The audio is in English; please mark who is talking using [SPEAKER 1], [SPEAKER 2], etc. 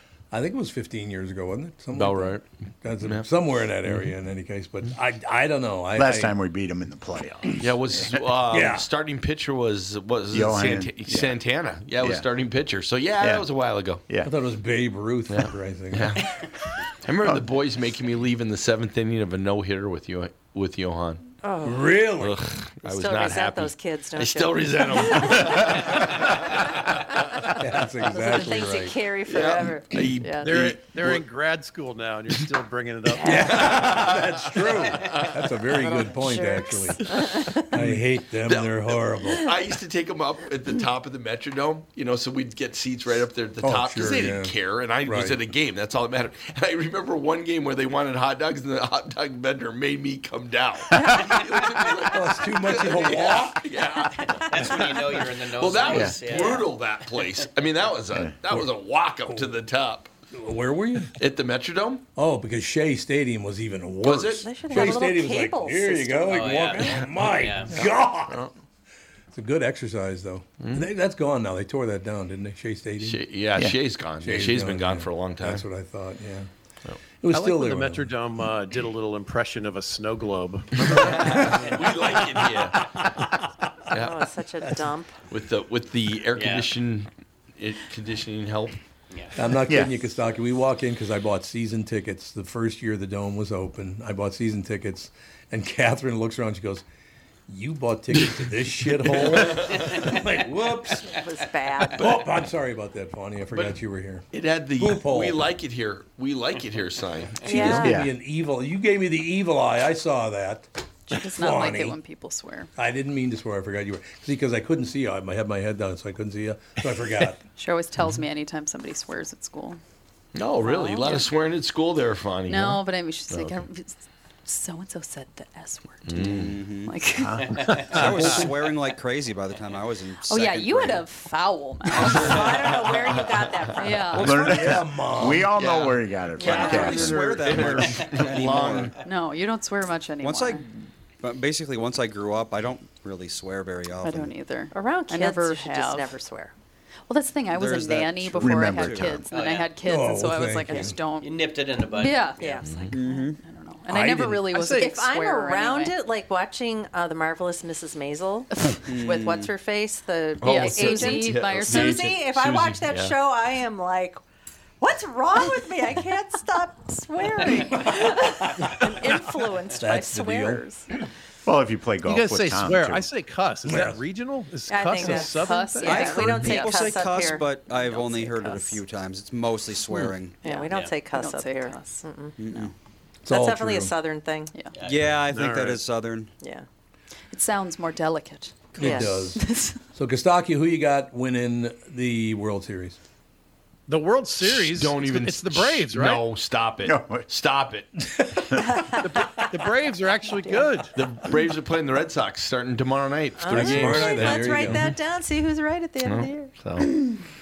[SPEAKER 1] I think it was 15 years ago, wasn't it? Something
[SPEAKER 2] About
[SPEAKER 1] like
[SPEAKER 2] right.
[SPEAKER 1] that. That's
[SPEAKER 2] Yeah. Mm-hmm.
[SPEAKER 1] Somewhere in that area, in any case. But I, I don't know. I,
[SPEAKER 3] Last
[SPEAKER 1] I-
[SPEAKER 3] time we beat them in the playoffs.
[SPEAKER 2] Yeah, was uh,
[SPEAKER 1] Yeah.
[SPEAKER 2] starting pitcher was was it
[SPEAKER 3] Johan,
[SPEAKER 2] Santa-
[SPEAKER 3] yeah.
[SPEAKER 2] Santana. Yeah, was
[SPEAKER 3] Yeah.
[SPEAKER 2] starting pitcher. So yeah,
[SPEAKER 3] Yeah.
[SPEAKER 2] that was a while ago.
[SPEAKER 3] Yeah.
[SPEAKER 1] I thought it was Babe Ruth. for Christ's sake.
[SPEAKER 2] Yeah. I remember the boys making me leave in the seventh inning of a no hitter with you with Johan.
[SPEAKER 4] Oh.
[SPEAKER 1] Really?
[SPEAKER 2] Ugh, I was
[SPEAKER 4] still
[SPEAKER 2] not
[SPEAKER 4] resent
[SPEAKER 2] happy.
[SPEAKER 4] those kids, don't
[SPEAKER 2] I
[SPEAKER 4] you?
[SPEAKER 2] still resent them.
[SPEAKER 1] That's
[SPEAKER 4] Those are the
[SPEAKER 1] exactly
[SPEAKER 4] things
[SPEAKER 1] right.
[SPEAKER 4] that carry forever. Yeah.
[SPEAKER 5] They're, they're in grad school now, and you're still bringing it up.
[SPEAKER 1] That's true. That's a very good point, actually. I hate them. They're horrible.
[SPEAKER 2] I used to take them up at the top of the Metrodome, you know, so we'd get seats right up there at the
[SPEAKER 1] Oh,
[SPEAKER 2] top because
[SPEAKER 1] sure,
[SPEAKER 2] they didn't
[SPEAKER 1] yeah.
[SPEAKER 2] care. And I
[SPEAKER 1] Right.
[SPEAKER 2] was at a game. That's all that mattered. And I remember one game where they wanted hot dogs, and the hot dog vendor made me come down.
[SPEAKER 1] That's too much of a walk.
[SPEAKER 2] Yeah.
[SPEAKER 6] That's when you know you're in the nose.
[SPEAKER 2] Well, that
[SPEAKER 6] zone.
[SPEAKER 2] was
[SPEAKER 6] Yeah.
[SPEAKER 2] brutal. That place. I mean, that was a that was a walk up to the top.
[SPEAKER 1] Where were you?
[SPEAKER 2] At the Metrodome.
[SPEAKER 1] Oh, because Shea Stadium was even worse.
[SPEAKER 2] Was it? They should have
[SPEAKER 1] Shea
[SPEAKER 2] a little
[SPEAKER 1] Stadium was
[SPEAKER 2] cable
[SPEAKER 1] like, here you
[SPEAKER 2] system."
[SPEAKER 1] go. you
[SPEAKER 2] Oh,
[SPEAKER 1] can walk
[SPEAKER 2] yeah.
[SPEAKER 1] in." Oh, my
[SPEAKER 2] Yeah.
[SPEAKER 1] God. It's a good exercise, though. And they- that's gone now. They tore that down, didn't they? Shea Stadium.
[SPEAKER 2] Hmm. Shea- yeah, Shea's gone. Yeah, Shea's been gone for a long time.
[SPEAKER 1] That's what I thought. Yeah. It was
[SPEAKER 5] I
[SPEAKER 1] still
[SPEAKER 5] like
[SPEAKER 1] there.
[SPEAKER 5] when the Metrodome uh, did a little impression of a snow globe.
[SPEAKER 2] we like it here.
[SPEAKER 4] Oh, it's such a dump.
[SPEAKER 2] With the with the air
[SPEAKER 4] Yeah.
[SPEAKER 2] condition it, conditioning help.
[SPEAKER 1] I'm not kidding you, Kostaki. We walk in because I bought season tickets the first year the dome was open. I bought season tickets, and Catherine looks around. She goes, "You bought tickets to this shithole?" I'm like, whoops.
[SPEAKER 4] It was bad.
[SPEAKER 1] oh, I'm sorry about that, Bonnie. I forgot you were here.
[SPEAKER 2] It had the
[SPEAKER 1] Poop hole.
[SPEAKER 2] "We like it here, we like it here" sign.
[SPEAKER 1] She just gave me an evil. You gave me the evil eye. I saw that.
[SPEAKER 7] She does not like it
[SPEAKER 1] Bonnie.
[SPEAKER 7] when people swear.
[SPEAKER 1] I didn't mean to swear. I forgot you were. See, because I couldn't see you. I had my head down, so I couldn't see you. So I forgot.
[SPEAKER 7] She always tells
[SPEAKER 8] Mm-hmm.
[SPEAKER 7] me anytime somebody swears at school.
[SPEAKER 2] No, really, a lot of swearing at school there, Fonny.
[SPEAKER 7] No, but I mean, she's like,
[SPEAKER 2] Okay.
[SPEAKER 7] so and so said the S word.
[SPEAKER 8] Mhm.
[SPEAKER 7] Like-
[SPEAKER 8] I was swearing like crazy by the time I was in.
[SPEAKER 7] Oh yeah,
[SPEAKER 8] second
[SPEAKER 7] you
[SPEAKER 8] grade.
[SPEAKER 7] had a foul mouth. I don't know where you got that from. Yeah.
[SPEAKER 3] We all know
[SPEAKER 8] Yeah.
[SPEAKER 3] where he got it from.
[SPEAKER 8] Yeah, I don't really
[SPEAKER 3] Catherine.
[SPEAKER 8] swear that much anymore.
[SPEAKER 7] No, you don't swear much anymore.
[SPEAKER 8] Once I, but basically, once I grew up, I don't really swear very often.
[SPEAKER 7] I don't either.
[SPEAKER 4] Around
[SPEAKER 7] I
[SPEAKER 4] kids,
[SPEAKER 7] never
[SPEAKER 4] you should just
[SPEAKER 7] have.
[SPEAKER 4] never swear.
[SPEAKER 7] Well, that's the thing. I was
[SPEAKER 8] There's
[SPEAKER 7] a
[SPEAKER 8] that
[SPEAKER 7] nanny
[SPEAKER 8] too.
[SPEAKER 7] before I
[SPEAKER 8] Remember,
[SPEAKER 7] had
[SPEAKER 8] Tom.
[SPEAKER 7] kids, and
[SPEAKER 8] Oh,
[SPEAKER 7] then I
[SPEAKER 8] yeah.
[SPEAKER 7] had kids, and so
[SPEAKER 8] Oh,
[SPEAKER 7] I was
[SPEAKER 8] thank
[SPEAKER 7] like, I
[SPEAKER 8] you. Mm-hmm.
[SPEAKER 7] just don't.
[SPEAKER 6] You nipped it in the bud.
[SPEAKER 7] Yeah. Yeah. it's like, I don't know. And I, never really was a big
[SPEAKER 4] If I'm
[SPEAKER 7] swearer
[SPEAKER 4] around
[SPEAKER 7] anyway.
[SPEAKER 4] it, like watching uh, the marvelous Mrs. Maisel with what's her face, the
[SPEAKER 7] Oh,
[SPEAKER 4] yeah,
[SPEAKER 7] Susie
[SPEAKER 4] agent
[SPEAKER 7] Meyerson.
[SPEAKER 4] Susie.
[SPEAKER 7] Susie,
[SPEAKER 4] If I watch
[SPEAKER 7] Susie,
[SPEAKER 4] that
[SPEAKER 7] yeah.
[SPEAKER 4] show, I am like, what's wrong with me? I can't stop swearing. I'm influenced
[SPEAKER 3] That's
[SPEAKER 4] by
[SPEAKER 3] the deal.
[SPEAKER 4] swears.
[SPEAKER 3] Well, if you play golf
[SPEAKER 5] you guys
[SPEAKER 3] with
[SPEAKER 5] say
[SPEAKER 3] Tom,
[SPEAKER 5] swear.
[SPEAKER 3] too.
[SPEAKER 5] I say cuss. Is
[SPEAKER 3] Yes.
[SPEAKER 5] that regional? Is
[SPEAKER 4] I
[SPEAKER 5] cuss
[SPEAKER 4] think
[SPEAKER 5] a
[SPEAKER 4] that's
[SPEAKER 5] southern
[SPEAKER 4] cuss,
[SPEAKER 5] thing?
[SPEAKER 4] yeah.
[SPEAKER 8] I've
[SPEAKER 4] we
[SPEAKER 8] heard
[SPEAKER 4] don't say
[SPEAKER 8] people
[SPEAKER 4] cuss
[SPEAKER 8] say
[SPEAKER 4] up
[SPEAKER 8] cuss,
[SPEAKER 4] here.
[SPEAKER 8] but I've only heard it a few times. It's
[SPEAKER 3] Hmm.
[SPEAKER 8] mostly swearing.
[SPEAKER 4] Yeah, we don't say cuss
[SPEAKER 7] don't
[SPEAKER 4] up
[SPEAKER 7] say
[SPEAKER 4] here.
[SPEAKER 7] cuss.
[SPEAKER 4] Mm-mm.
[SPEAKER 8] No.
[SPEAKER 4] That's definitely a southern thing.
[SPEAKER 7] Yeah.
[SPEAKER 8] Yeah, I think
[SPEAKER 1] All
[SPEAKER 8] that
[SPEAKER 1] right.
[SPEAKER 8] is southern.
[SPEAKER 4] Yeah.
[SPEAKER 7] It sounds more delicate.
[SPEAKER 1] It does. so Kostaki, who you got winning the World Series?
[SPEAKER 5] The World Series.
[SPEAKER 1] Don't
[SPEAKER 5] it's the-
[SPEAKER 1] even-
[SPEAKER 5] It's the Braves, right?
[SPEAKER 1] No,
[SPEAKER 2] stop it. Stop it.
[SPEAKER 5] The Braves are actually good.
[SPEAKER 2] The Braves are playing the Red Sox starting tomorrow night.
[SPEAKER 4] All
[SPEAKER 2] Three
[SPEAKER 4] right,
[SPEAKER 2] games.
[SPEAKER 4] let's write that down. See who's right at the end of the year.